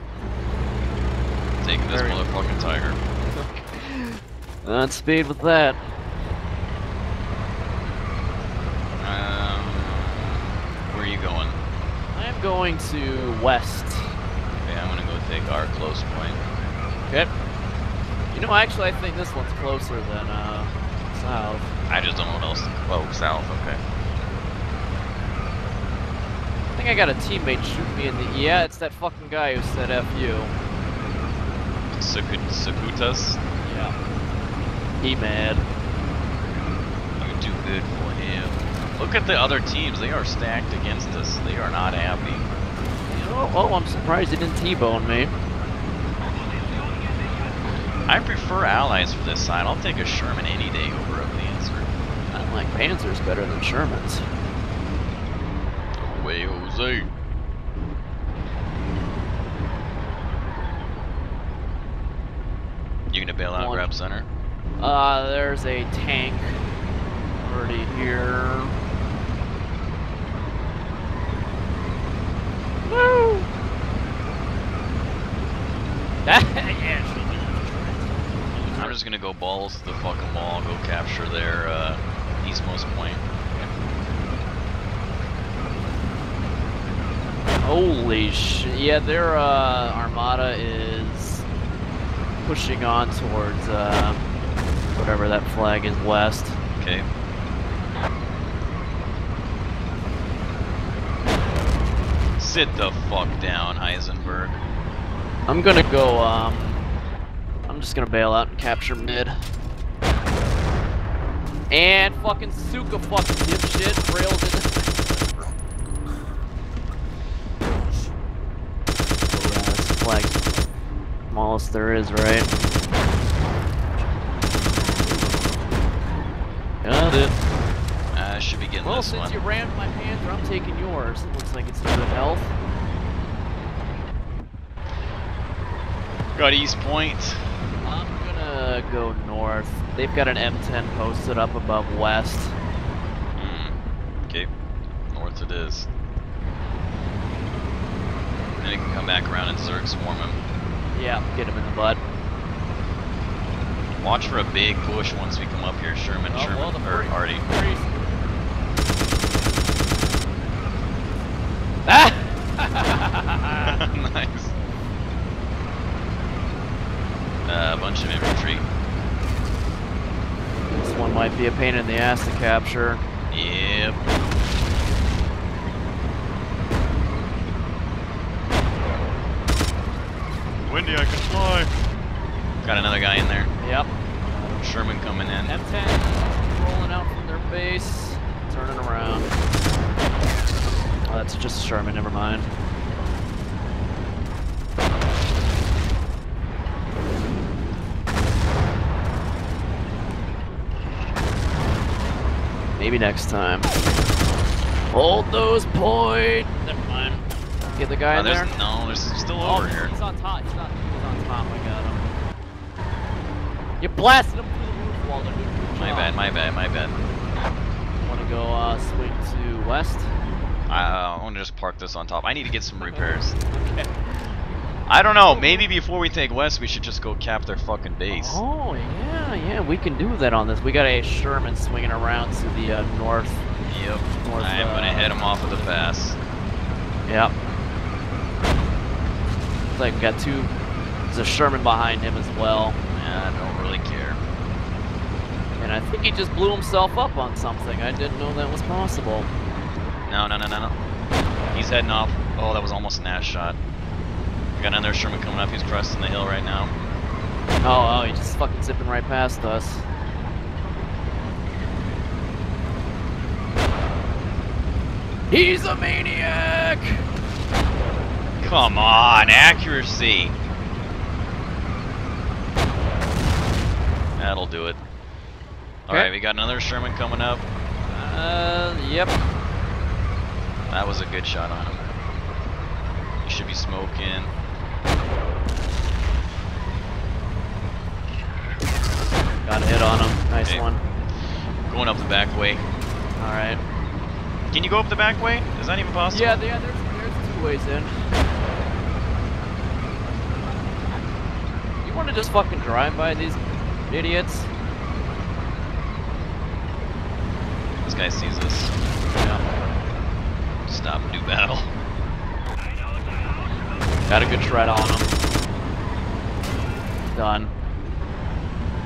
Taking this Very- motherfucking tiger. Not speed with that. Um, where are you going? I am going to west. Okay, I'm gonna go take our close point. Okay. You know, actually, I think this one's closer than uh, south. I just don't know what else. Oh, south. Okay. I think I got a teammate shoot me in the. Yeah, it's that fucking guy who said "f you." Sakut Sakutas. Yeah. He mad. You do good for him. Look at the other teams. They are stacked against us. They are not happy. Know, oh, I'm surprised he didn't T-bone me. I prefer allies for this side. I'll take a Sherman any day over a Panzer. I like Panzers better than Shermans. Away, Jose. You gonna bail out, One. grab center? Uh, there's a tank already here. Woo! I'm just gonna go balls to the fucking wall, go capture their uh, eastmost point. Holy shit. Yeah, their uh, armada is pushing on towards uh, whatever that flag is west. Okay. Sit the fuck down, Heisenberg. I'm gonna go, um, I'm just gonna bail out and capture mid. And fucking Suka fucking dipshit rails in. Yeah, smallest there is, right? Got it. I should be getting Well, this since you rammed my Panther, I'm taking yours. It looks like it's in good health. Got East Point. I'm gonna go north. They've got an M10 posted up above west. Mm. Okay. North it is. Then you can come back around and Zerg swarm him. Yeah, get him in the butt. Watch for a big push once we come up here, Sherman, Oh, Sherman, well, the or Hardy. Ah! nice. Uh, a bunch of infantry. this one might be a pain in the ass to capture. Yep. Windy, I can fly. Got another guy in there. Yep. Sherman coming in. M10 rolling out from their base, turning around. Oh, that's just Sherman, never mind. Maybe next time. Hold those point. Never mind. Get the guy Oh, in there. no, there's still Oh, over here. He's on top. He's not. He's on top. I got him. You blasted him through the roof wall. They're doing a good My job. bad, my bad, my bad. Want to go uh, swing to west? I, uh, I want to just park this on top. I need to get some repairs. Okay. I don't know. Maybe before we take west, we should just go cap their fucking base. Oh yeah, yeah. We can do that on this. We got a Sherman swinging around to the uh, north. Yep. North, I am gonna uh, head him off of the pass. Yep. Looks like we got two. There's a Sherman behind him as well, Yeah, I don't really care. and I think he just blew himself up on something. I didn't know that was possible. No, no, no, no, no. He's heading off. Oh, that was almost an ass shot. We got another Sherman coming up. He's cresting the hill right now. Oh, oh, he's just fucking zipping right past us. He's a maniac! Come on, accuracy. That'll do it. Alright, we got another Sherman coming up. Uh, yep. That was a good shot on him. He should be smoking. Got a hit on him. Nice Okay. one. Going up the back way. Alright. Can you go up the back way? Is that even possible? Yeah, yeah, there's, there's two ways in. Want to just fucking drive by these idiots? This guy sees us. Yeah. Stop and do battle. Got a good shred on him. Done.